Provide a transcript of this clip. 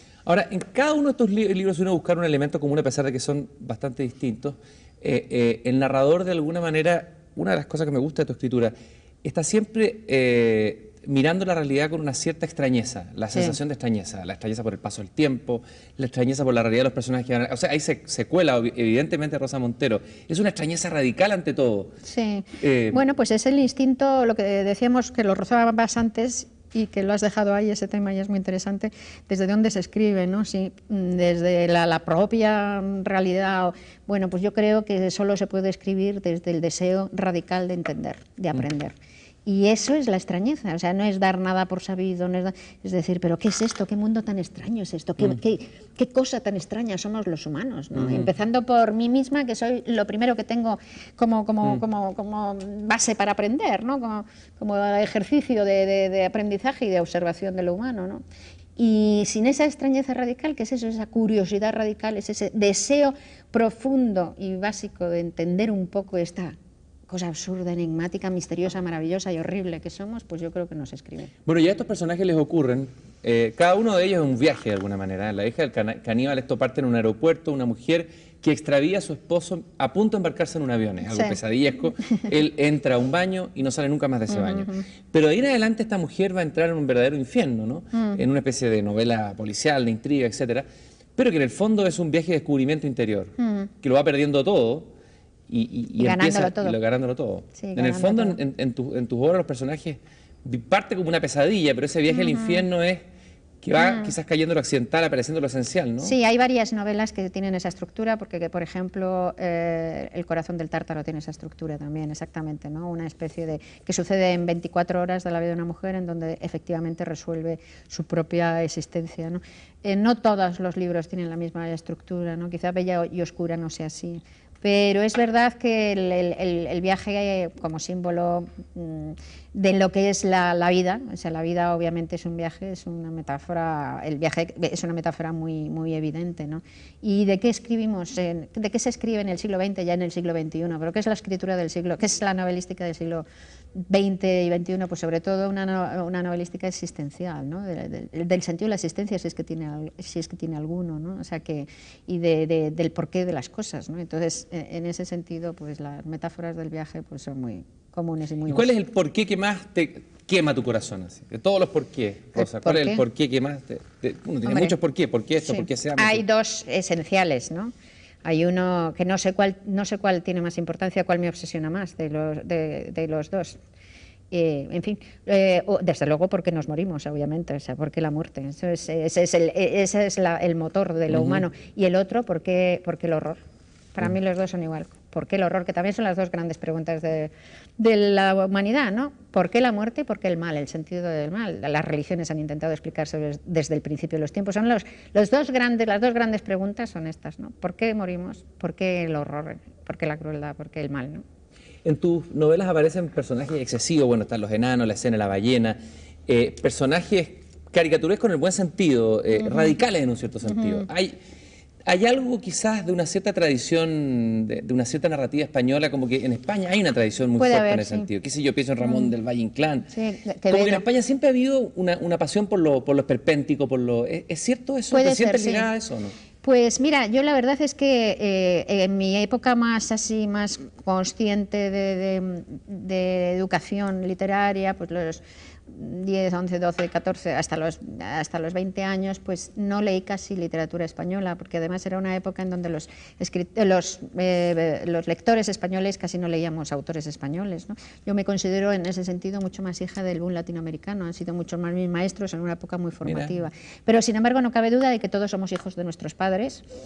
Ahora, en cada uno de tus libros uno buscar un elemento común, a pesar de que son bastante distintos. Eh, eh, el narrador, de alguna manera, una de las cosas que me gusta de tu escritura, está siempre eh, mirando la realidad con una cierta extrañeza, la sensación de extrañeza, la extrañeza por el paso del tiempo, la extrañeza por la realidad de los personajes que van O sea, ahí se, se cuela evidentemente Rosa Montero. Es una extrañeza radical ante todo. Sí. bueno, pues es el instinto, lo que decíamos que lo rozabas antes, y que lo has dejado ahí, ese tema y es muy interesante, desde dónde se escribe, ¿no? Sí, desde la, propia realidad. Bueno, pues yo creo que solo se puede escribir desde el deseo radical de entender, de aprender. Y eso es la extrañeza, o sea, no es dar nada por sabido, es, decir, pero ¿qué es esto? ¿Qué mundo tan extraño es esto? ¿Qué, mm. qué, cosa tan extraña somos los humanos? ¿no? Empezando por mí misma, que soy lo primero que tengo como, como, mm. como, como base para aprender, ¿no? como, como ejercicio de, de, aprendizaje y de observación de lo humano. ¿no? Y sin esa extrañeza radical, que es eso, esa curiosidad radical, es ese deseo profundo y básico de entender un poco esta cosa absurda, enigmática, misteriosa, maravillosa y horrible que somos, pues yo creo que nos escriben. Bueno, ya a estos personajes les ocurren, eh, cada uno de ellos es un viaje de alguna manera. La hija del caníbal, esto parte en un aeropuerto, una mujer que extravía a su esposo a punto de embarcarse en un avión, es algo pesadillesco. Él entra a un baño y no sale nunca más de ese baño. Pero de ahí en adelante esta mujer va a entrar en un verdadero infierno, ¿no? Mm. En una especie de novela policial, de intriga, etcétera. Pero que en el fondo es un viaje de descubrimiento interior, mm. que lo va perdiendo todo y, ganándolo todo. ganándolo todo. en el fondo, En, en, tu, en tus obras, los personajes parte como una pesadilla, pero ese viaje al infierno es que va quizás cayendo lo accidental, apareciendo lo esencial, ¿no? Sí, hay varias novelas que tienen esa estructura, porque, por ejemplo, eh, El corazón del tártaro tiene esa estructura también, exactamente, ¿no? Una especie de... que sucede en 24 horas de la vida de una mujer, en donde efectivamente resuelve su propia existencia, ¿no? Eh, no todos los libros tienen la misma estructura, ¿no? Quizá Bella y Oscura no sea así. Pero es verdad que el, viaje como símbolo mm, de lo que es la, vida, o sea, la vida obviamente es un viaje, es una metáfora, el viaje es una metáfora muy, muy evidente, ¿no? ¿Y de qué escribimos, de qué se escribe en el siglo XX, ya en el siglo XXI? ¿Pero qué es la escritura del siglo, qué es la novelística del siglo XX y XXI? Pues sobre todo una, una novelística existencial, ¿no? del sentido de la existencia, si es que tiene, si es que tiene alguno, ¿no? O sea, que, y de, del porqué de las cosas, ¿no? Entonces, en ese sentido, pues las metáforas del viaje pues son muy comunes y muy... ¿Y cuál es el porqué que más te quema tu corazón? Así? De todos los porqués, Rosa, ¿cuál es el porqué que más te... uno tiene muchos porqués, ¿por qué esto? ¿Por qué se Hay dos esenciales, ¿no? Hay uno que no sé cuál, no sé cuál tiene más importancia, cuál me obsesiona más de los, de, los dos. Eh, en fin, eh, desde luego porque nos morimos, obviamente, o sea, porque la muerte, ese es, ese es, el, ese es el motor de lo humano. Y el otro, porque, porque el horror. Para mí los dos son igual. ¿Por qué el horror? Que también son las dos grandes preguntas de, la humanidad, ¿no? ¿Por qué la muerte y por qué el mal? El sentido del mal. Las religiones han intentado explicarse desde el principio de los tiempos. Son los, los dos grandes, las dos grandes preguntas son estas, ¿no? ¿Por qué morimos? ¿Por qué el horror? ¿Por qué la crueldad? ¿Por qué el mal? ¿no? En tus novelas aparecen personajes excesivos, bueno, están los enanos, la escena de la ballena, eh, personajes caricaturescos en el buen sentido, eh, radicales en un cierto sentido. Hay hay algo quizás de una cierta tradición, de, una cierta narrativa española, como que en España hay una tradición muy fuerte en ese sentido. ¿Qué sé yo? Pienso en Ramón mm. del Valle Inclán. como que en España siempre ha habido una, pasión por lo, por lo esperpéntico, por lo... ¿Es, cierto eso? Puede ¿Te sientes ligada a eso o no? Pues mira, yo la verdad es que eh, en mi época más así, más consciente de, de educación literaria, pues los 10, 11, 12, 14, hasta los, hasta los 20 años, pues no leí casi literatura española, porque además era una época en donde los, los, eh, los lectores españoles casi no leíamos autores españoles. Yo me considero en ese sentido mucho más hija del boom latinoamericano, han sido muchos más mis maestros en una época muy formativa. Pero sin embargo no cabe duda de que todos somos hijos de nuestros padres